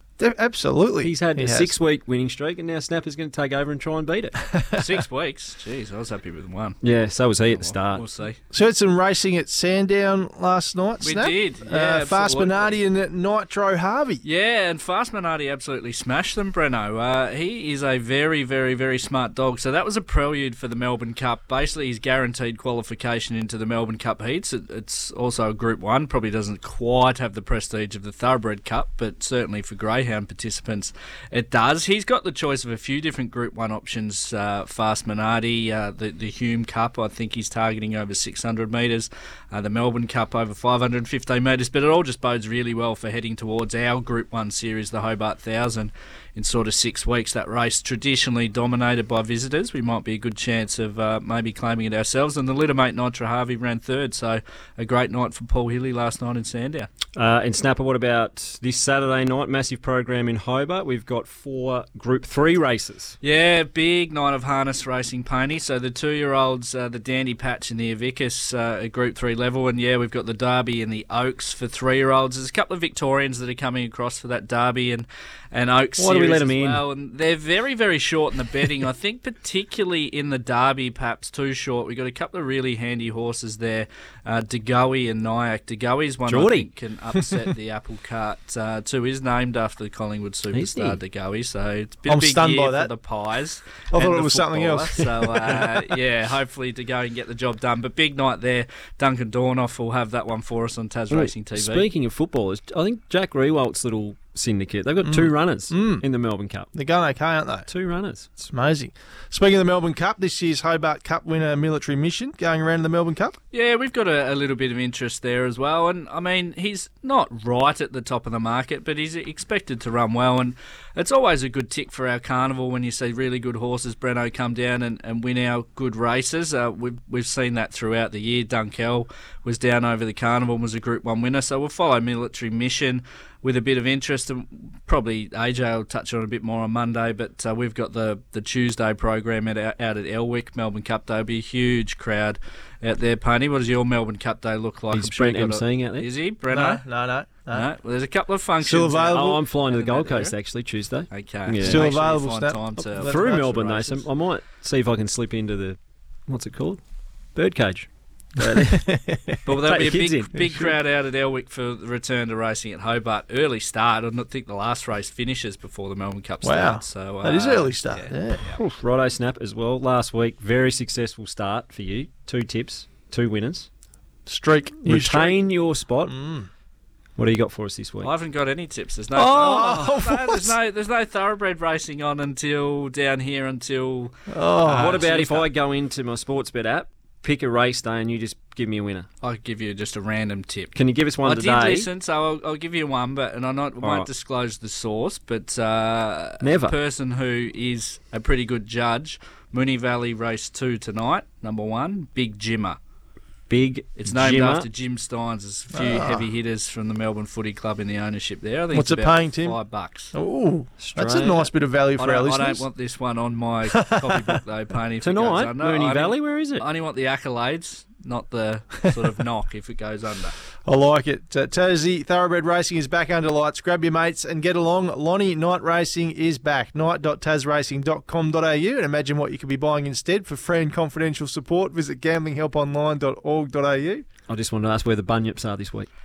De- absolutely. He's had He a has. six-week winning streak, and now Snapper's going to take over and try and beat it. six weeks. Jeez, I was happy with one. yeah, so was he at the We'll start. see. So had some racing at Sandown last night. We Snap. did, uh, yeah, Fast absolutely. Bernardi and Nitro Harvey. Yeah, and Fast Minardi absolutely smashed them, Breno. Uh, he is a very, very, very smart dog. So that was a prelude for the Melbourne Cup. Basically, he's guaranteed qualification into the Melbourne Cup heats. It, it's also a Group 1, probably doesn't quite have the prestige of the Thoroughbred Cup, but certainly for Greyhound participants, it does. He's got the choice of a few different Group 1 options. Uh, Fast Minardi, uh, the, the Hume Cup, I think he's targeting over 600 metres, uh, the Melbourne Cup over 515 metres, but it all just bodes really well for heading towards our Group 1 series, the Hobart 1000, in sort of six weeks. That race traditionally dominated by visitors. We might be a good chance of uh, maybe claiming it ourselves. And the Littermate Nitra Harvey ran third, so a great night for Paul Hilly last night in Sandown. Uh, and Snapper, what about this Saturday night? Massive program in Hobart. We've got four Group Three races. Yeah, big night of harness racing, Pony. So the two-year-olds, uh, the Dandy Patch and the Avicus uh, at Group 3 level. And, yeah, we've got the Derby and the Oaks for three-year-olds. There's a couple of Victorians that are coming across for that Derby and, and Oaks Why do we series let 'em as in? well. And they're very, very short in the betting. I think particularly in the Derby, perhaps too short. We've got a couple of really handy horses there, uh, DeGoey and Nyack. DeGoey's one I Geordie. think can upset the apple cart uh, too. Is named after the Collingwood Is he? superstar DeGoey, so it's been I'm a big stunned year by for that. the pies. I thought and it the was something footballer. else. so uh, yeah, hopefully to go and get the job done. But big night there. Duncan Dornoff will have that one for us on Taz Racing TV. Speaking of footballers, I think Jack Rewalt's little syndicate. They've got Mm. two runners in the Melbourne Cup. Hmm. They're going okay, aren't they? Two runners. It's amazing. Speaking of the Melbourne Cup, this year's Hobart Cup winner military mission going around in the Melbourne Cup. Yeah, we've got a, a little bit of interest there as well. And I mean, he's not right at the top of the market, but he's expected to run well. And it's always a good tick for our carnival when you see really good horses, Breno, come down and, and win our good races. Uh, we've, we've seen that throughout the year. Dunkel was down over the carnival and was a Group 1 winner. So we'll follow military mission with a bit of interest, and probably AJ will touch on it a bit more on Monday. But uh, we've got the the Tuesday program at, out at Elwick Melbourne Cup Day. It'll be a huge crowd out there. Pony, what does your Melbourne Cup Day look like? Is I'm sure you Brent got a- emceeing out there? Is he Breno? no, no. no. No. Well, there's a couple of functions. Still available? Oh, I'm flying to the Isn't that Gold Coast there? uh, actually Tuesday Okay. Yeah. Still Make sure you available, find Snap? time to- That's through nice, Melbourne though. races. So I might see if I can slip into the what's it called, birdcage. But there'll be a big, Take the kids in. big crowd out at Elwick for the return to racing at Hobart. Early start. I don't think the last race finishes before the Melbourne Cup Wow. starts. So that is uh, early start. yeah. Oof, Righto snap as well. Last week, very successful start for you. Two tips, two winners. Streak. New streak. Retain your spot. What do you got for us this week? Mm. I haven't got any tips. There's no, Oh, no, what? there's no, there's no thoroughbred racing on until down here until. Oh, Uh, what about if Tuesday. I go into my sports bet app, pick a race day, and you just give me a winner? I'll give you just a random tip. Can you give us one I today? did uh, listen, so I'll, I'll give you one, but and I not, won't Alright. disclose the source, but uh, Never. a person who is a pretty good judge, Mooney Valley Race Two tonight, number one, Big Jimmer. Big. It's named Jimmer. Ah. after Jim Steins. There's a few heavy hitters from the Melbourne Footy Club in the ownership there. I think What's it's it about paying, Tim? Five bucks. Oh, Ooh, that's a Straight. nice bit of value I for our don't, I listeners. don't want this one on my copybook though, Pony. if it goes tonight. under. Mooney I only- Valley. Where is it? I only want the accolades, not the sort of knock if it goes under. I like it. Uh, Tassie Thoroughbred Racing is back under lights. Grab your mates and get along. Lonnie Night Racing is back. Night.tasracing.com.au and imagine what you could be buying instead. For free and confidential support, visit gamblinghelponline.org.au. I just wanted to ask where the bunyips are this week.